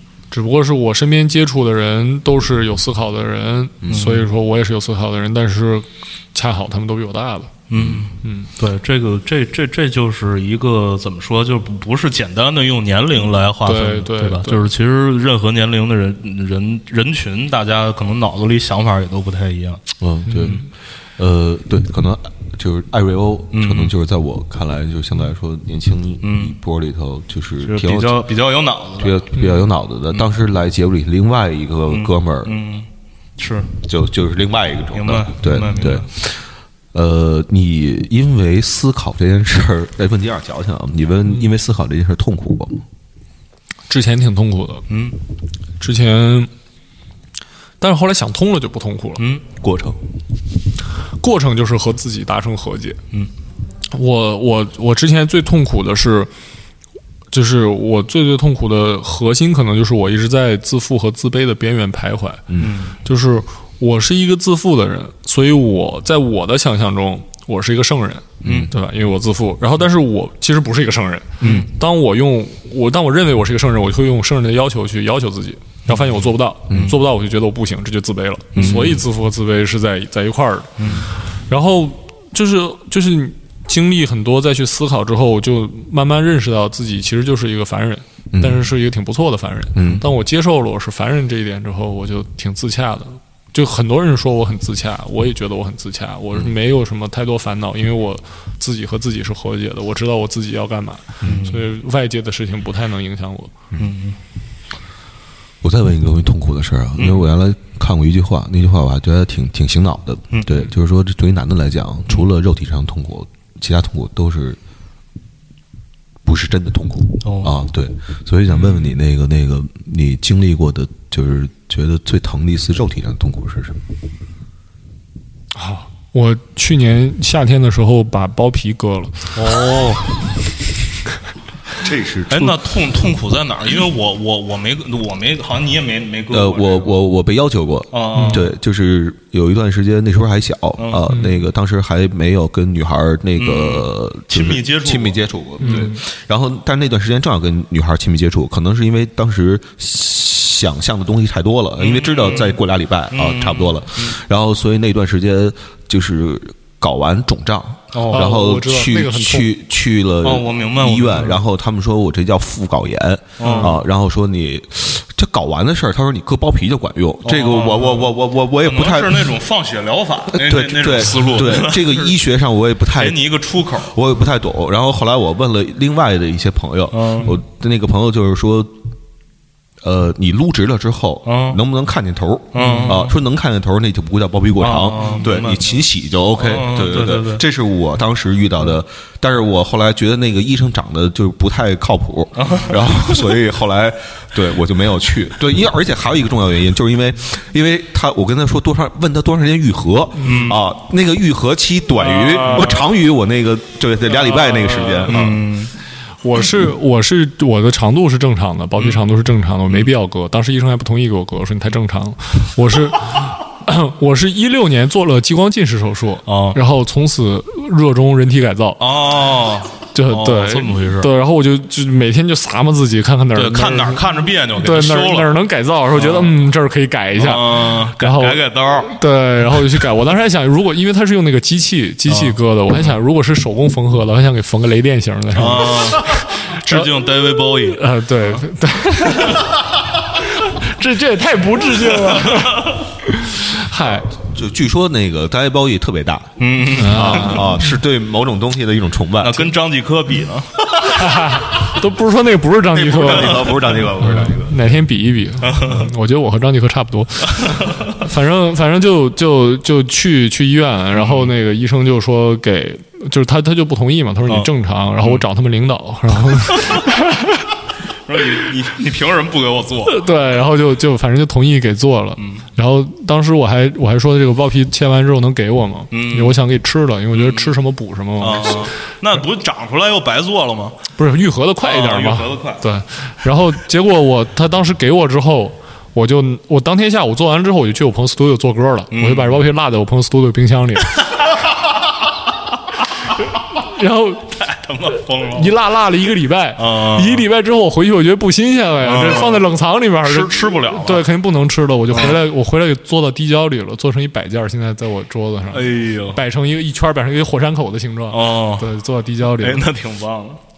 只不过是我身边接触的人都是有思考的人，所以说我也是有思考的人，但是恰好他们都比我大吧。嗯嗯，对，这个这这这就是一个怎么说，就不不是简单的用年龄来划分的，对对吧？对就是其实任何年龄的人人人群，大家可能脑子里想法也都不太一样。嗯，对，呃，对，可能就是艾瑞欧，可能就是在我看来，就相对来说年轻一波里头，嗯就是就是挺有比较比较有脑子比的，较比较有脑子的。当时来节目里，另外一个哥们儿，嗯，是就就是另外一个种明白的，对明白明对白。呃，你因为思考这件事儿，哎，问题有点矫情啊。你们因为思考这件事儿痛苦过吗？之前挺痛苦的，嗯之前，但是后来想通了就不痛苦了。嗯过程，过程就是和自己达成和解。嗯，我我我之前最痛苦的是，就是我最最痛苦的核心，可能就是我一直在自负和自卑的边缘徘徊。嗯，就是我是一个自负的人，所以我在我的想象中，我是一个圣人。嗯，对吧？因为我自负，然后但是我其实不是一个圣人。嗯，当我用我当我认为我是一个圣人，我就会用圣人的要求去要求自己，然后发现我做不到，做不到我就觉得我不行，这就自卑了。所以自负和自卑是在在一块儿的。然后就是就是经历很多再去思考之后，我就慢慢认识到自己其实就是一个凡人，但是是一个挺不错的凡人。嗯当我接受了我是凡人这一点之后，我就挺自洽的。就很多人说我很自洽，我也觉得我很自洽，我是没有什么太多烦恼，因为我自己和自己是和解的，我知道我自己要干嘛，所以外界的事情不太能影响我。我再问一个关于痛苦的事儿啊，因为我原来看过一句话，那句话我还觉得挺挺醒脑的。嗯对，就是说，这对于男的来讲，除了肉体上的痛苦，其他痛苦都是不是真的痛苦、哦啊？对，所以想问问你，那个那个，你经历过的，就是觉得最疼的一次肉体上的痛苦是什么？啊，我去年夏天的时候把包皮割了，哦，这是哎，那痛痛苦在哪儿？因为我我我没我没，好像你也没没割呃，过我这个。我我被要求过，哦嗯对，就是有一段时间，那时候还小啊，那个当时还没有跟女孩儿那个就是嗯亲密接触过亲密接触过，对。然后，但是那段时间正好跟女孩儿亲密接触，可能是因为当时想象的东西太多了，因为知道嗯再过俩礼拜啊，差不多了。然后，所以那段时间就是搞完肿胀。哦然后我知道去、那个很痛去去了哦我明白我医明白哦院，然后他们说我这叫副睾炎、啊，然后说你这睾丸的事儿，他说你割包皮就管用，这个我我我我我我也哦啊可不能太是那种放血疗 法，那对那那种对思路， 对这个医学上我也不太给你一个出口。我也不太懂。然后后来我问了另外的一些朋友，嗯我的那个朋友就是说。呃，你撸直了之后，嗯能不能看见头儿？嗯啊，说能看见头儿，那就不叫包皮过长。哦哦对明白你勤洗就 OK、哦对对对对对这是我当时遇到的。但是我后来觉得那个医生长得就不太靠 谱，然后所以后来对我就没有去。对，因为而且还有一个重要原因，就是因为因为他我跟他说多长，问他多长时间愈合、啊，那个愈合期短于、不长于我那个就是俩礼拜那个时间。啊我是我是我的长度是正常的，包嗯皮长度是正常的，我没必要割。当时医生还不同意给我割，我说你太正常了。我 是我是一六年做了激光近视手术，哦然后从此热衷人体改造，哦，就哦对这么回事对，然后我就就每天就撒嘛自己，看看哪儿对，看哪儿儿看着别扭，给对它哪修儿哪儿了，能改造，然后觉得嗯这儿可以改一下，嗯，改然后改改刀儿，对，然后就去改。我当时还想，如果因为它是用那个机器机哦器割的，我还想如果是手工缝合的，我还想给缝个雷电型的。啊，致敬 David Bowie。呃，对对，这这也太不致敬了。嗨，就据说那个大家包也特别大，嗯啊啊，是对某种东西的一种崇拜那。跟张继科比呢？都不是说那个不是张继科，张继科不是张继科，不是张继科。哪天比一比？嗯我觉得我和张继科差不多，反正反正就就就去去医院，然后那个医生就说给，就是他他就不同意嘛，他说你正常，然后我找他们领导，然后。说你你你凭什么不给我做？对，然后就就反正就同意给做了。然后当时我还我还说这个包皮切完之后能给我吗？因为我想给吃了，因为我觉得吃什么补什么嘛， 啊，那不长出来又白做了吗？不是愈合的快一点嘛。啊愈合得快对，然后结果我他当时给我之后。我就我当天下午做完之后，我就去我朋友 studio 做歌了，嗯我就把这包皮落在我朋友 studio 冰 箱里， 然后太他妈疯了！一落落了一个礼拜，啊一个礼拜之后我回去我觉得不新鲜了呀，这放在冷藏里面吃啊这吃不了了。对，肯定不能吃了。我就回来，我回来给做到滴胶里了，做成一摆件儿，现在在我桌子上，哎呦，摆成一个一圈儿，摆成一个火山口的形状。哦对，做到滴胶里哎了，，那挺棒